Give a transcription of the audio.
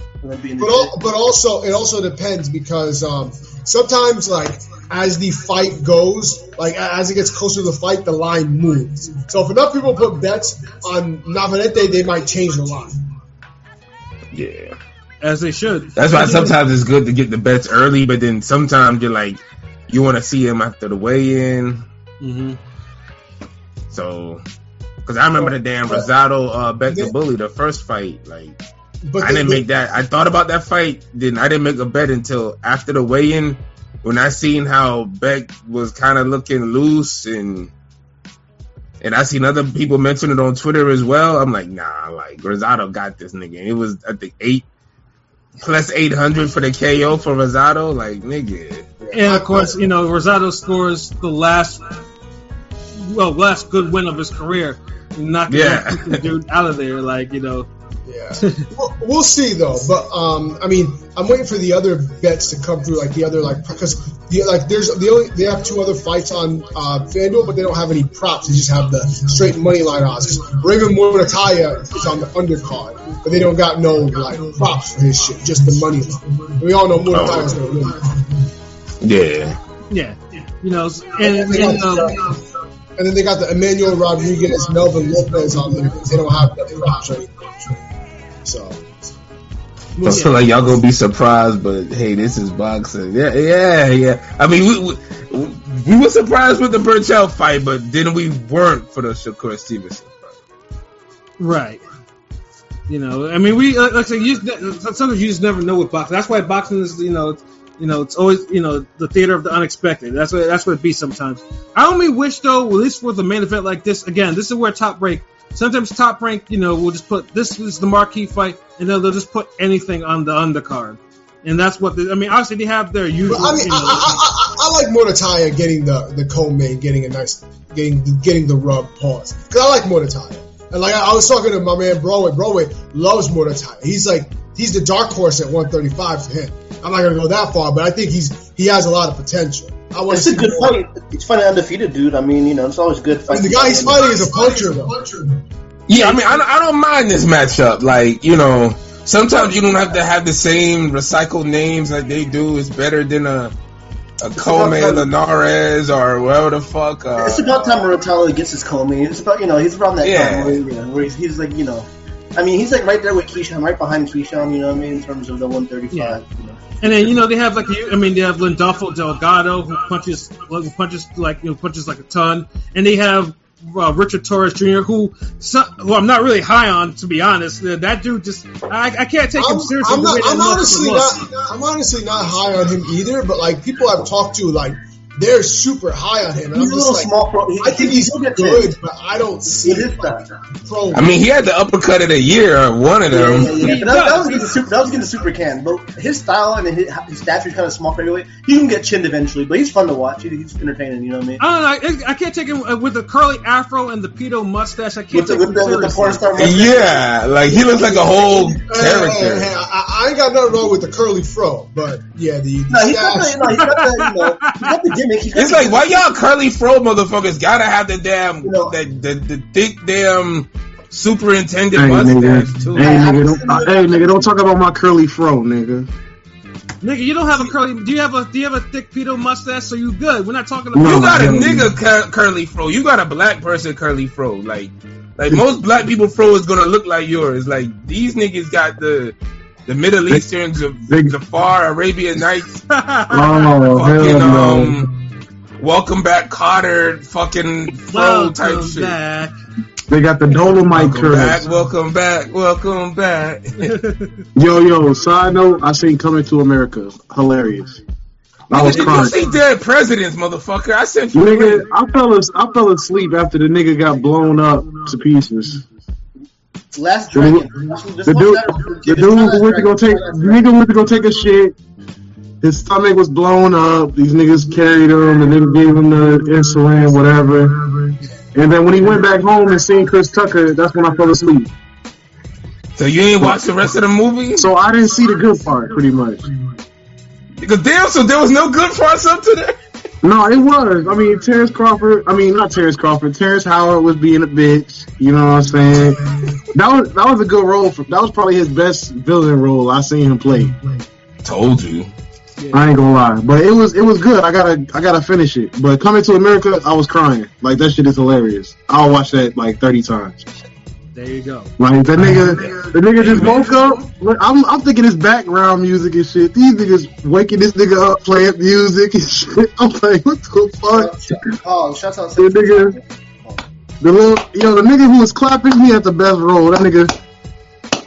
But but, al- but also it also depends because um, sometimes like as the fight goes, like a- as it gets closer to the fight, the line moves. So if enough people put bets on Navarrete, they might change the line. Yeah. as they should. That's why sometimes it's good to get the bets early, but then sometimes you're like, you want to see him after the weigh-in. hmm So, because I remember the damn Rosado uh, bet the bully the first fight. Like But I the- didn't make that. I thought about that fight, then I didn't make a bet until after the weigh-in when I seen how Beck was kind of looking loose and. And I seen other people mention it on Twitter as well. I'm like, nah, like Rosado got this nigga. And it was I think eight plus eight hundred for the KO for Rosado. Like nigga, And of course, you know, Rosado scores the last, well, last good win of his career, knocking Yeah. that fucking dude out of there. Like, you know, Yeah, we'll, we'll see though. But um, I mean, I'm waiting for the other bets to come through, like the other like because the like there's the only they have two other fights on uh, FanDuel, but they don't have any props. They just have the straight money line odds. 'Cause Raymond Murataya is on the undercard, but they don't got no like props for his shit, just the money line. We all know Murataya's gonna win. yeah, yeah, you know, and, and uh, And then they got the Emmanuel Rodriguez, Melvin Lopez on there. They don't have the props. or anything. So I feel like y'all gonna be surprised, but hey, this is boxing. Yeah, yeah, yeah. I mean, we we, we were surprised with the Burchell fight, but then we weren't for the Shakur Stevenson fight. right. You know, I mean, we like like I said, you just, sometimes you just never know with boxing. That's why boxing is, you know, you know, it's always, you know, the theater of the unexpected. That's what that's what it be sometimes. I only wish though, at least with a main event like this, again, this is where top rank. Sometimes top rank, you know, will just put this is the marquee fight, and then they'll just put anything on the undercard, and that's what the, I mean. Obviously, they have their usual. But I mean, you I, know, I, I, I, I like Mortataya getting the the co-main, getting a nice, getting getting the rub pause because I like Mortataya. And like I, I was talking to my man Broadway, Broadway loves Mortataya. He's like he's the dark horse at 135 for him. I'm not gonna go that far, but I think he's he has a lot of potential. I want it's a good fight. It's fighting undefeated, dude. I mean, you know, it's always good I fight. mean, the guy he's fighting is a puncher though. Yeah, I mean, I, don't- I don't mind this matchup. Like, you know, sometimes you don't have to have the same recycled names like they do. It's better than a a Coleman Linares or whatever the fuck. Uh, It's about time Rotella gets his Comey. It's about you know he's around that Yeah. time where, you know, where he's, he's like you know, I mean he's like right there with Keyshawn, right behind Keyshawn. You know what I mean in terms of the 135. You know. And then you know they have like a- I mean they have Lindolfo Delgado who punches who punches like you know punches like a ton, and they have uh, Richard Torres Jr. who so, who I'm not really high on to be honest. Uh, That dude just I, I can't take I'm, him seriously. I'm, the way not, that I'm motherfucker honestly looks. not. I'm honestly not high on him either. But like people I've talked to, like they're super high on him. And He's a I'm little just like, small. Pro, he, I think he- he's he'll get there. good, but I don't He see is it. that. pro. I mean, he had the uppercut of the year, or one of Yeah, them. yeah, yeah. But That, that was getting super. That was getting super can. But his style and his, his stature's kind of small for heavyweight. He can get chinned eventually, but he's fun to watch. He, he's entertaining. You know what I mean? I don't know. I, I can't take him uh, with the curly afro and the pedo mustache. I can't With the take with him the, with the seriously. porn star. Yeah, like he looks like a whole Hey, hey, hey, character. I, I ain't got nothing wrong with the curly fro, but yeah, the, the No, he's got stash. the, no, he's got the, you know, he's got the gimmick. He's got It's the like why y'all curly fro motherfuckers gotta have the damn You know- that the, the thick damn superintendent Hey mustache too. nigga, hey nigga, don't, uh, hey nigga, don't talk about my curly fro, nigga. Nigga, you don't have a curly. Do you have a Do you have a thick pedo mustache? So you good? We're not talking about. No. You got a Yeah. nigga cur- curly fro. You got a black person curly fro. Like, like most black people fro is gonna look like yours. Like these niggas got the the Middle Eastern, Ja- they- Jafar, Arabian Nights, Oh fucking hell no. um, welcome back Cotter, fucking fro type Welcome shit. back. They got the Dolomite Welcome back, curls. welcome back, welcome back. Yo, yo. Side note: I seen Coming to America. Hilarious. I was Did you crying. see dead presidents, motherfucker? I sent you. a Nigga, link. I fell as, I fell asleep after the nigga got blown up to pieces. Last The Dragon. The dude, the dude who went to go take, the nigga went to go take a shit. His stomach was blown up. These niggas carried him, and nigga gave him the insulin, whatever. And then when he went back home and seen Chris Tucker, that's when I fell asleep. So you ain't watched the rest of the movie? So I didn't see the good part, pretty much. Because damn, so there was no good for us up to that. No, it was. I mean, Terrence Crawford. I mean, not Terrence Crawford. Terrence Howard was being a bitch. You know what I'm saying? That was that was a good role. For, that was probably his best villain role I seen him play. Told you. I ain't gonna lie, but it was it was good. I gotta I gotta finish it. But coming to America, I was crying. Like that shit is hilarious. I'll watch that like 30 times. There you go. Like that nigga, the nigga just woke up. Like, I'm I'm thinking it's background music and shit. These niggas waking this nigga up playing music and shit. I'm like, what the fuck? Oh, shouts out The nigga, the little yo, the nigga who was clapping, he had the best role. That nigga,